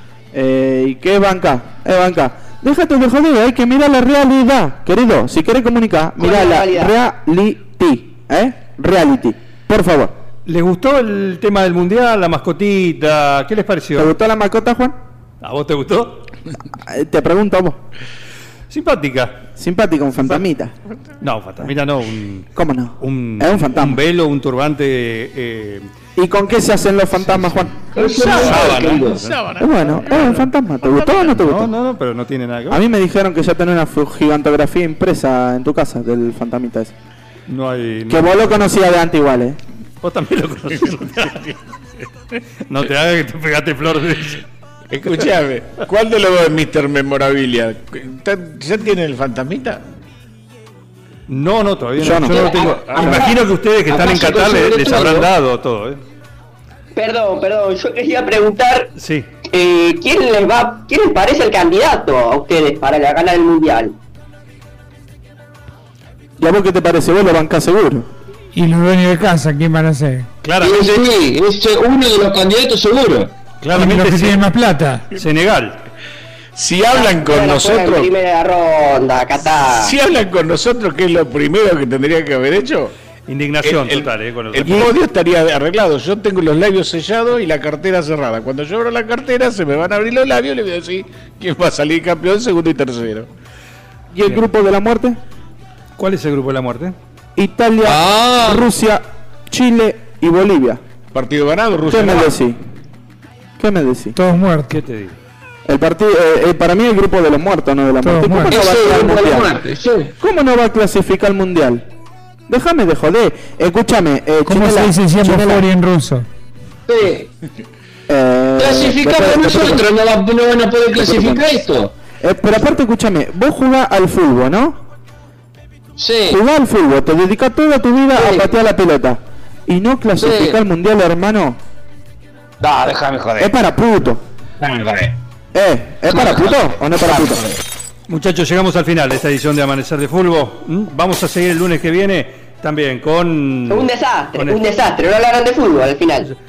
eh, y que es banca, es banca. Déjate de joder, hay que mirar la realidad, querido. Si querés comunicar, ¿Cuál mirá es la la realidad? reality, ¿eh? Reality, por favor. ¿Les gustó el tema del mundial, la mascotita? ¿Qué les ¿Te pareció? gustó la mascota, Juan? ¿A vos te gustó? Eh, Te pregunto a vos. Simpática. Simpático, un fantasmita. No, un fantasmita no, un, ¿Cómo no? un, es un fantasma. un velo, un turbante. eh, ¿Y con qué se hacen los fantasmas, Juan? Eh, bueno, es un fantasma. ¿Te gustó o no te gustó? no, no, no, pero no tiene nada que A ver. mí me dijeron que ya tenés una fu- gigantografía impresa en tu casa del fantasmita ese. No hay. Que no- vos lo conocías de antes igual, ¿eh? Vos también lo conocés. no te hagas que te pegaste flor de eso. Escuchame, ¿cuál de los dos es Mr. Memorabilia? ¿Tan- ¿Ya tiene el fantasmita? No, no, todavía no. Yo no. lo tengo. Ah, ah, Imagino que ustedes que acá están en se Qatar le- consigue les todo. habrán dado todo, ¿eh? Perdón, perdón, yo quería preguntar Sí. eh, quién les va, quién les parece el candidato a ustedes para la- ganar el mundial. ¿Y a vos qué te parece? Vos lo bancás seguro. Y los dueños de casa, ¿quién van a ser? Claramente, sí, eh, es uno de los candidatos seguro. Los claramente que sí. tienen más plata. Senegal. Si Bueno, hablan con juega En nosotros, primera ronda, Catá. si hablan con nosotros, que es lo primero que tendría que haber hecho, Indignación total, eh, con el el resultado. podio estaría arreglado. Yo tengo los labios sellados y la cartera cerrada. Cuando yo abro la cartera, se me van a abrir los labios y le voy a decir quién va a salir campeón, segundo y tercero. ¿Y el Bien. grupo de la muerte? ¿Cuál es el grupo de la muerte? Italia, Ah. Rusia, Chile y Bolivia. Partido ganado, Rusia. ¿Qué me ganado. decís? ¿Qué me decís? Todos muertos. ¿Qué te digo? El partido, eh, eh, para mí el grupo de los muertos, no de la Todos muerte. ¿Cómo no, muertos. va a Ese clasificar al grupo de la mundial? muerte, sí. ¿Cómo no va a clasificar al mundial? Déjame de joder. Escúchame, eh, ¿Cómo se Chinela, dice siempre Chinela, Fori en ruso? Sí. eh, Clasificamos después- nosotros, no, va- no van a poder Después te clasificar cuento. esto. Eh, pero aparte, escúchame, vos jugás al fútbol, ¿no? Sí. Jugás al fútbol, te dedicás toda tu vida Sí. a patear la pelota. Y no clasificar Sí. al mundial, hermano, Da, déjame es joder. para puto. Dame joder. Eh, ¿es para puto o no es para puto? Muchachos, llegamos al final de esta edición de Amanecer de Fulbo. ¿Mm? Vamos a seguir el lunes que viene también con. Un desastre, con un desastre. No hablaron de fútbol al final.